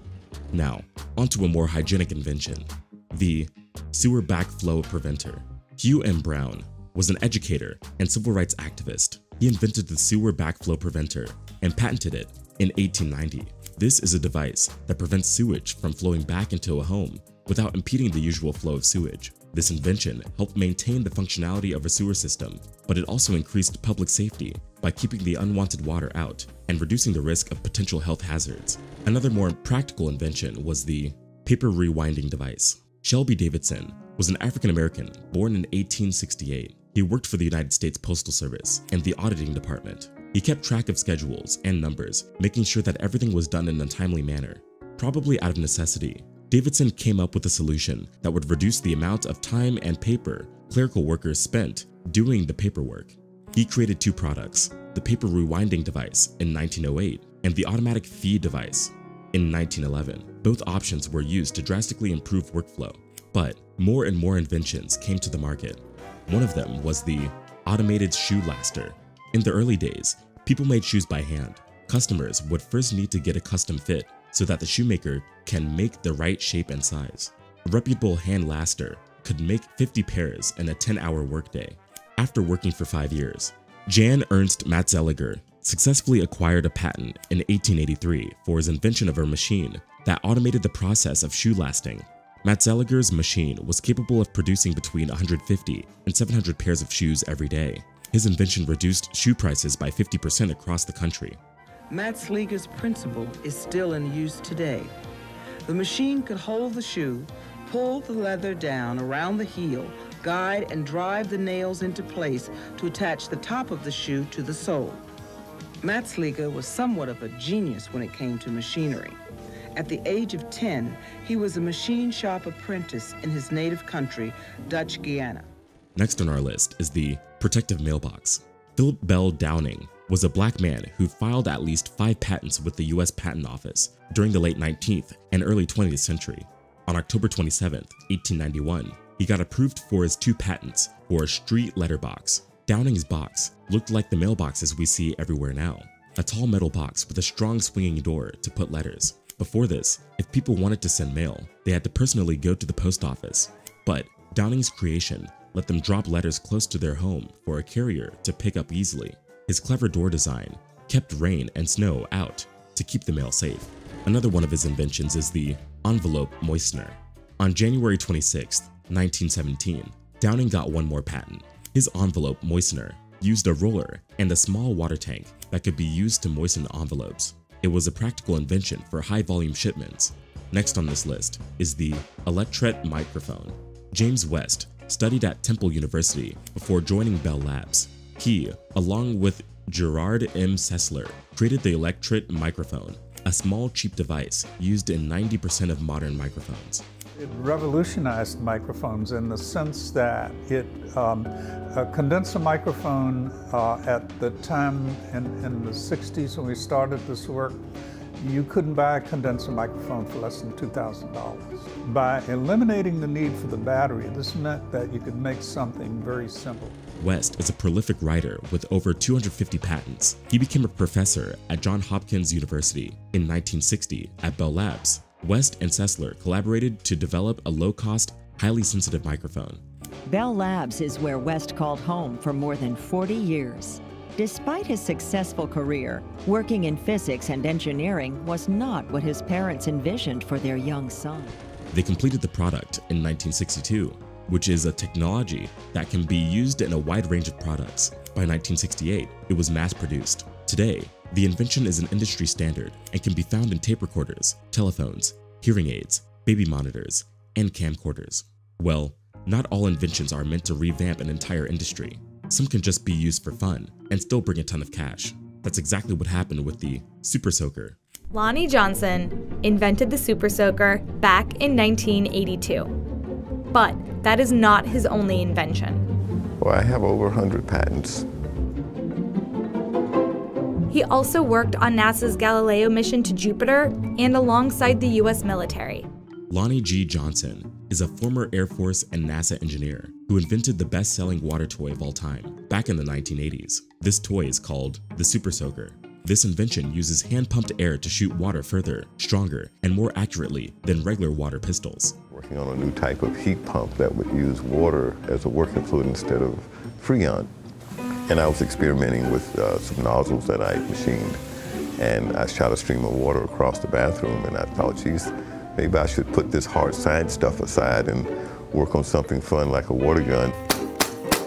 Now, onto a more hygienic invention, the sewer backflow preventer. Hugh M. Brown was an educator and civil rights activist. He invented the sewer backflow preventer and patented it in 1890. This is a device that prevents sewage from flowing back into a home without impeding the usual flow of sewage. This invention helped maintain the functionality of a sewer system, but it also increased public safety by keeping the unwanted water out and reducing the risk of potential health hazards. Another more practical invention was the paper rewinding device. Shelby Davidson was an African American born in 1868. He worked for the United States Postal Service and the auditing department. He kept track of schedules and numbers, making sure that everything was done in a timely manner. Probably out of necessity, Davidson came up with a solution that would reduce the amount of time and paper clerical workers spent doing the paperwork. He created two products, the paper rewinding device in 1908 and the automatic feed device in 1911. Both options were used to drastically improve workflow, but more and more inventions came to the market. One of them was the automated shoe laster. In the early days, people made shoes by hand. Customers would first need to get a custom fit so that the shoemaker can make the right shape and size. A reputable hand laster could make 50 pairs in a 10-hour workday. After working for five years, Jan Ernst Matzeliger successfully acquired a patent in 1883 for his invention of a machine that automated the process of shoe lasting. Matzeliger's machine was capable of producing between 150 and 700 pairs of shoes every day. His invention reduced shoe prices by 50% across the country. Matzeliger's principle is still in use today. The machine could hold the shoe, pull the leather down around the heel, guide and drive the nails into place to attach the top of the shoe to the sole. Matzeliger was somewhat of a genius when it came to machinery. At the age of 10, he was a machine shop apprentice in his native country, Dutch Guiana. Next on our list is the protective mailbox. Philip Bell Downing was a black man who filed at least five patents with the US Patent Office during the late 19th and early 20th century. On October 27, 1891, he got approved for his two patents for a street letterbox. Downing's box looked like the mailboxes we see everywhere now, a tall metal box with a strong swinging door to put letters. Before this, if people wanted to send mail, they had to personally go to the post office. But Downing's creation let them drop letters close to their home for a carrier to pick up easily. His clever door design kept rain and snow out to keep the mail safe. Another one of his inventions is the envelope moistener. On January 26, 1917, Downing got one more patent. His envelope moistener used a roller and a small water tank that could be used to moisten envelopes. It was a practical invention for high-volume shipments. Next on this list is the Electret microphone. James West studied at Temple University before joining Bell Labs. He, along with Gerard M. Sessler, created the Electret microphone, a small cheap device used in 90% of modern microphones. It revolutionized microphones in the sense that it, um, a condenser microphone uh, at the time in, in the 60s when we started this work, you couldn't buy a condenser microphone for less than $2,000. By eliminating the need for the battery, this meant that you could make something very simple. West is a prolific writer with over 250 patents. He became a professor at Johns Hopkins University in 1960 at Bell Labs. West and Sessler collaborated to develop a low-cost, highly sensitive microphone. Bell Labs is where West called home for more than 40 years. Despite his successful career, working in physics and engineering was not what his parents envisioned for their young son. They completed the product in 1962, which is a technology that can be used in a wide range of products. By 1968, it was mass-produced. Today, the invention is an industry standard and can be found in tape recorders, telephones, hearing aids, baby monitors, and camcorders. Well, not all inventions are meant to revamp an entire industry. Some can just be used for fun and still bring a ton of cash. That's exactly what happened with the Super Soaker. Lonnie Johnson invented the Super Soaker back in 1982. But that is not his only invention. Well, I have over 100 patents. He also worked on NASA's Galileo mission to Jupiter and alongside the US military. Lonnie G. Johnson is a former Air Force and NASA engineer who invented the best-selling water toy of all time back in the 1980s. This toy is called the Super Soaker. This invention uses hand-pumped air to shoot water further, stronger, and more accurately than regular water pistols. Working on a new type of heat pump that would use water as a working fluid instead of Freon. And I was experimenting with uh, some nozzles that I machined. And I shot a stream of water across the bathroom and I thought, geez, maybe I should put this hard science stuff aside and work on something fun like a water gun.